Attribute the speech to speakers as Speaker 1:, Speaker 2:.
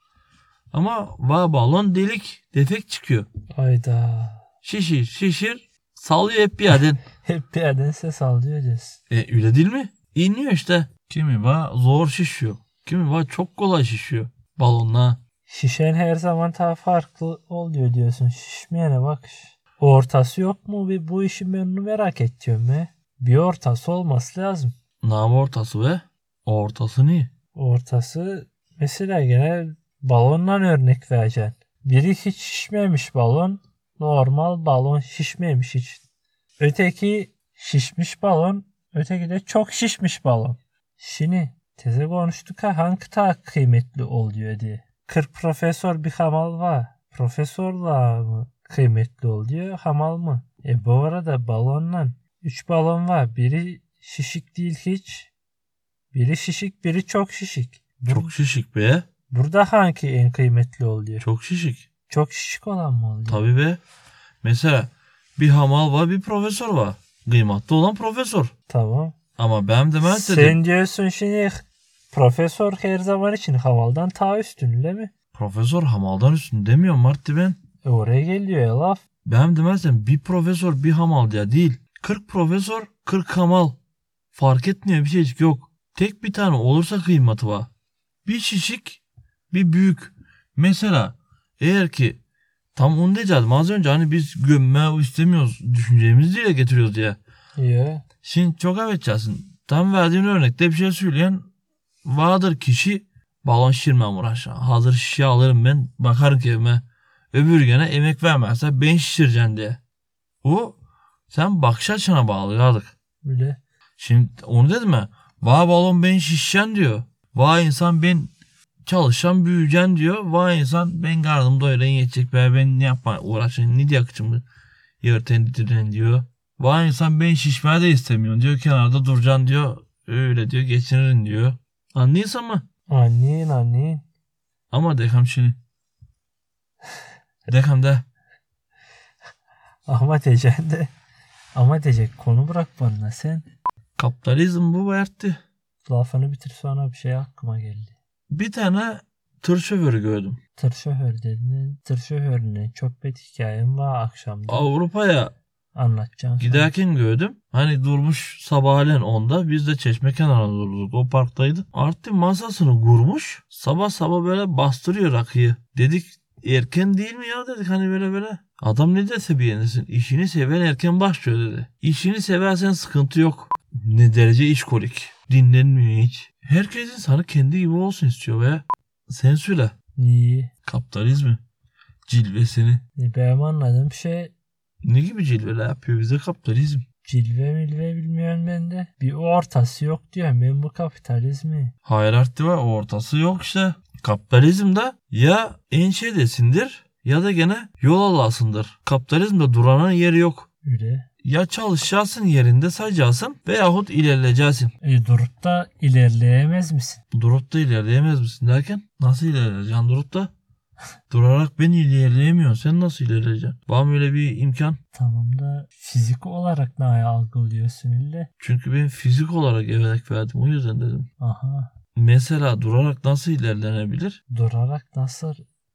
Speaker 1: Ama var balon delik defek çıkıyor.
Speaker 2: Ayda.
Speaker 1: Şişir şişir. Sallıyor hep bir yerden.
Speaker 2: Hep bir yerden ses alıyor diyorsun.
Speaker 1: E öyle değil mi? İniyor işte. Kimi var zor şişiyor. Kimi var çok kolay şişiyor. Balonla.
Speaker 2: Şişen her zaman daha farklı oluyor diyorsun. Şişmeyene bak. Ortası yok mu? Bir bu işin ben onu merak ediyorum be. Bir ortası olması lazım.
Speaker 1: Nam ortası ve ortası ne?
Speaker 2: Ortası mesela gene balondan örnek vereceksin. Biri hiç şişmemiş balon. Normal balon şişmemiş hiç. Öteki şişmiş balon. Öteki de çok şişmiş balon. Şimdi teze konuştuk ha hangi daha kıymetli oluyor diye. 40 profesör bir hamal var. Profesörla mı kıymetli oluyor hamal mı? E bu arada balonla 3 balon var. Biri şişik değil hiç. Biri şişik biri çok şişik. Bu-
Speaker 1: Çok şişik be.
Speaker 2: Burada hangi en kıymetli oluyor? Çok,
Speaker 1: Çok şişik.
Speaker 2: şişik olan mı oluyor?
Speaker 1: Tabii be. Mesela bir hamal var bir profesör var. Kıymetli olan profesör.
Speaker 2: Tamam.
Speaker 1: Ama ben de ben dedim.
Speaker 2: Sen diyorsun şimdi profesör her zaman için hamaldan ta üstün öyle mi?
Speaker 1: Profesör hamaldan üstün demiyorum Marti ben.
Speaker 2: E oraya geliyor ya laf.
Speaker 1: Ben demezsem bir profesör bir hamal diye değil. 40 profesör 40 hamal. Fark etmiyor bir şey yok. Tek bir tane olursa kıymeti var. Bir şişik bir büyük. Mesela eğer ki Tam onu diyeceğim. Az önce hani biz gömme istemiyoruz düşüncemizi dile getiriyoruz diye.
Speaker 2: Yo.
Speaker 1: Şimdi çok evet Yasin. Tam verdiğin örnekte bir şey söyleyen vardır kişi balon şişirmem uğraşan. Hazır şişe alırım ben bakarım ki evime. Öbür güne emek vermezse ben şişireceğim diye. O sen bakış açına bağlı artık.
Speaker 2: Öyle.
Speaker 1: Şimdi onu dedim mi? Vay balon ben şişeceğim diyor. Vay insan ben çalışan büyüyeceğim diyor. Vay insan ben karnım doyuran yetecek be ben ne yapma uğraşın ne diye kıçımı yırtın ditiren diyor. Vay insan ben şişmeye de istemiyorum diyor. Kenarda duracaksın diyor. Öyle diyor geçinirin diyor. Anlıyorsun mı?
Speaker 2: Annen annen.
Speaker 1: Ama dekam şimdi. Dekam de.
Speaker 2: Ama diyeceksin de. Ama diyecek konu bırak bana sen.
Speaker 1: Kapitalizm bu verdi.
Speaker 2: Lafını bitir sonra bir şey aklıma geldi.
Speaker 1: Bir tane tır şoförü gördüm.
Speaker 2: Tır şoför dedin. Tır şoförüne çok bir hikayem var akşamda.
Speaker 1: Avrupa'ya
Speaker 2: Anlatacağım. sana.
Speaker 1: Giderken gördüm. Hani durmuş sabahleyin onda. Biz de çeşme kenarında durduk. O parktaydı. Artık masasını kurmuş. Sabah sabah böyle bastırıyor rakıyı. Dedik erken değil mi ya dedik hani böyle böyle. Adam ne dese beğenirsin. İşini seven erken başlıyor dedi. İşini seversen sıkıntı yok. Ne derece işkolik. Dinlenmiyor hiç. Herkes insanı kendi gibi olsun istiyor ve sen söyle.
Speaker 2: İyi.
Speaker 1: Kapitalizmi. Cilvesini.
Speaker 2: E, Benim anladığım şey
Speaker 1: Ne gibi cilveler yapıyor bize kapitalizm?
Speaker 2: cilve milve bilmiyorum ben de. Bir ortası yok diyorum ben bu kapitalizmi.
Speaker 1: Hierarşi var ortası yok işte. Kapitalizmde ya enşedesindir ya da gene yol alasındır. Kapitalizmde duranın yeri yok.
Speaker 2: Öyle.
Speaker 1: Ya çalışacaksın yerinde sayacaksın veyahut ilerleyeceksin.
Speaker 2: E, durup da ilerleyemez misin?
Speaker 1: Durup da ilerleyemez misin derken nasıl ilerleyeceksin durup da? Durarak ben ilerleyemiyorum. Sen nasıl ilerleyeceksin? Var mı öyle bir imkan?
Speaker 2: Tamam da fizik olarak ne algılıyorsun ille?
Speaker 1: Çünkü ben fizik olarak evrek verdim. O yüzden dedim.
Speaker 2: Aha.
Speaker 1: Mesela durarak nasıl ilerlenebilir?
Speaker 2: Durarak nasıl